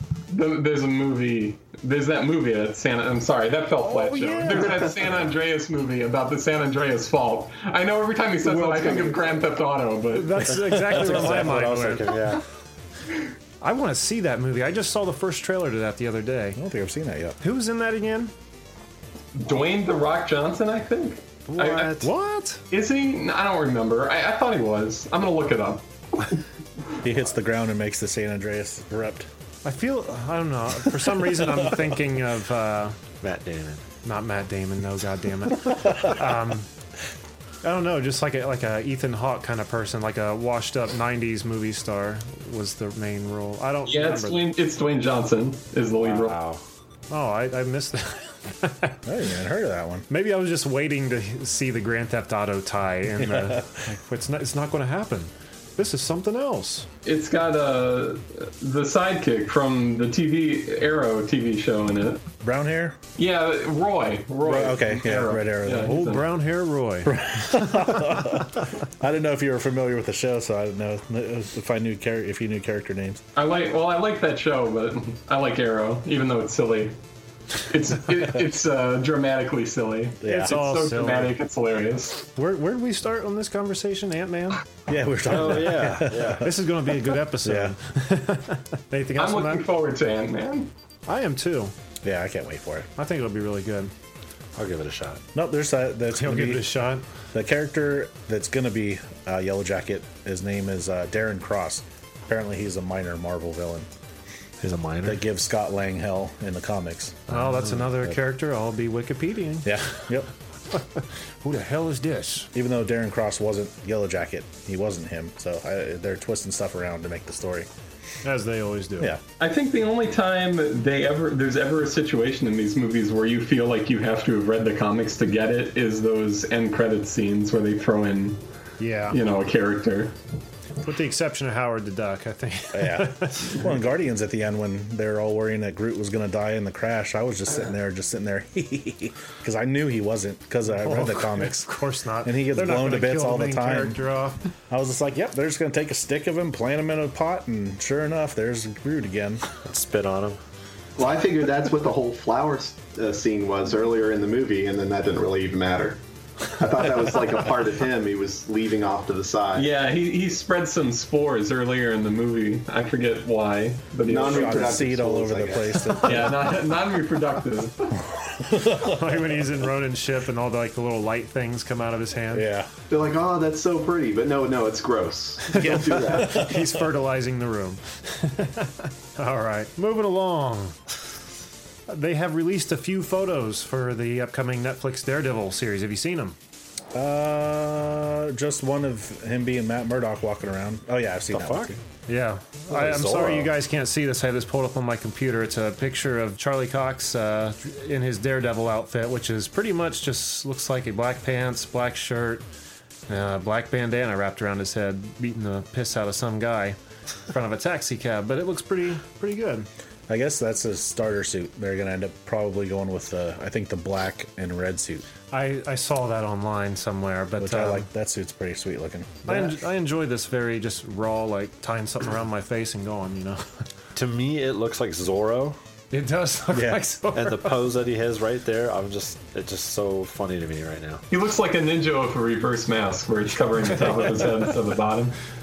Then There's a movie. There's that movie that San. I'm sorry, that fell flat. Oh, Joe. yeah. There's that San Andreas movie about the San Andreas fault. I know every time he says that, I think of Grand Theft Auto, but That's exactly what my That's what mind I was went. thinking, yeah. I want to see that movie. I just saw the first trailer to that the other day. I don't think I've seen that yet. Who's in that again? Dwayne the Rock Johnson, I think. I- I- What? is he? I don't remember. I, I thought he was. I'm gonna look it up. He hits the ground and makes the San Andreas erupt. I feel I don't know. For some reason, I'm thinking of uh, Matt Damon. not Matt Damon. No, God damn it. Um, I don't know, just like a, like a Ethan Hawke kind of person, like a washed up '90s movie star was the main role. I don't. Yeah, it's remember. Dwayne, it's Dwayne Johnson is the lead role. Wow. Oh, I, I missed that. I didn't even heard of that one. Maybe I was just waiting to see the Grand Theft Auto tie, and uh, like, it's not it's not going to happen. This is something else. It's got uh, the sidekick from the TV Arrow TV show in it. Brown hair? Yeah, Roy. Roy. Ro- okay, yeah, Arrow. Red Arrow, Yeah, then. he's Old in- brown hair Roy. I didn't know if you were familiar with the show, so I didn't know if I knew char- if you knew character names. I like. Well, I like that show, but I like Arrow, even though it's silly. It's it, it's uh, dramatically silly. Yeah, It's all so silly. dramatic, it's hilarious. Where where did we start on this conversation, Ant Man? yeah, we were talking. Oh about yeah, yeah. This is going to be a good episode. Yeah. Anything else I'm on looking that? forward to Ant Man. I am too. yeah, I can't wait for it. I think it'll be really good. I'll give it a shot. Nope, there's that. That's He'll gonna give be- it a shot. The character that's going to be uh, Yellow Jacket, his name is uh, Darren Cross. Apparently, he's a minor Marvel villain He's a minor. that gives Scott Lang hell in the comics. Oh, that's another character. I'll be Wikipediaing. Yeah, yep. Who the hell is this? Even though Darren Cross wasn't Yellow Jacket, he wasn't him. So I, they're twisting stuff around to make the story. As they always do. Yeah, I think the only time they ever there's ever a situation in these movies where you feel like you have to have read the comics to get it is those end credit scenes where they throw in Yeah. you know a character. With the exception of Howard the Duck, I think. yeah. well, in Guardians at the end, when they're all worrying that Groot was going to die in the crash, I was just sitting there, just sitting there, because I knew he wasn't, because I read the comics. Oh, Of course not. And he gets They're not blown to gonna bits kill all the main time. Character off. I was just like, yep, they're just going to take a stick of him, plant him in a pot, and sure enough, there's Groot again. Spit on him. Well, I figured that's what the whole flower uh, scene was earlier in the movie, and then that didn't really even matter. I thought that was like a part of him he was leaving off to the side. Yeah, he, he spread some spores earlier in the movie. I forget why, but he Non- Shot a seed all over I the guess. place. yeah, non- non-reproductive. like when he's in Ronin's ship and all the, like the little light things come out of his hand. yeah. They're like, oh, that's so pretty, but no, no, it's gross. Don't do that. He's fertilizing the room. all right, moving along. They have released a few photos for the upcoming Netflix Daredevil series. Have you seen them? Uh, just one of him being Matt Murdock walking around. Oh yeah, I've seen that. one, fuck? too. Yeah. I, I'm Zorro. sorry you guys can't see this. I just pulled up on my computer. It's a picture of Charlie Cox uh, in his Daredevil outfit, which is pretty much just looks like a black pants, black shirt, uh, black bandana wrapped around his head, beating the piss out of some guy in front of a taxi cab. But it looks pretty pretty good. I guess that's a starter suit. They're gonna end up probably going with the, I think the black and red suit, I, I saw that online somewhere, but which I um, like. That suit's pretty sweet looking. I, en- I enjoy this very just raw, like tying something around my face and going, you know. To me, it looks like Zorro, It does look Yeah. like so. and the pose that he has right there. I'm just, it's just so funny to me right now. He looks like a ninja with a reverse mask, where he's covering the top of his head instead of the bottom.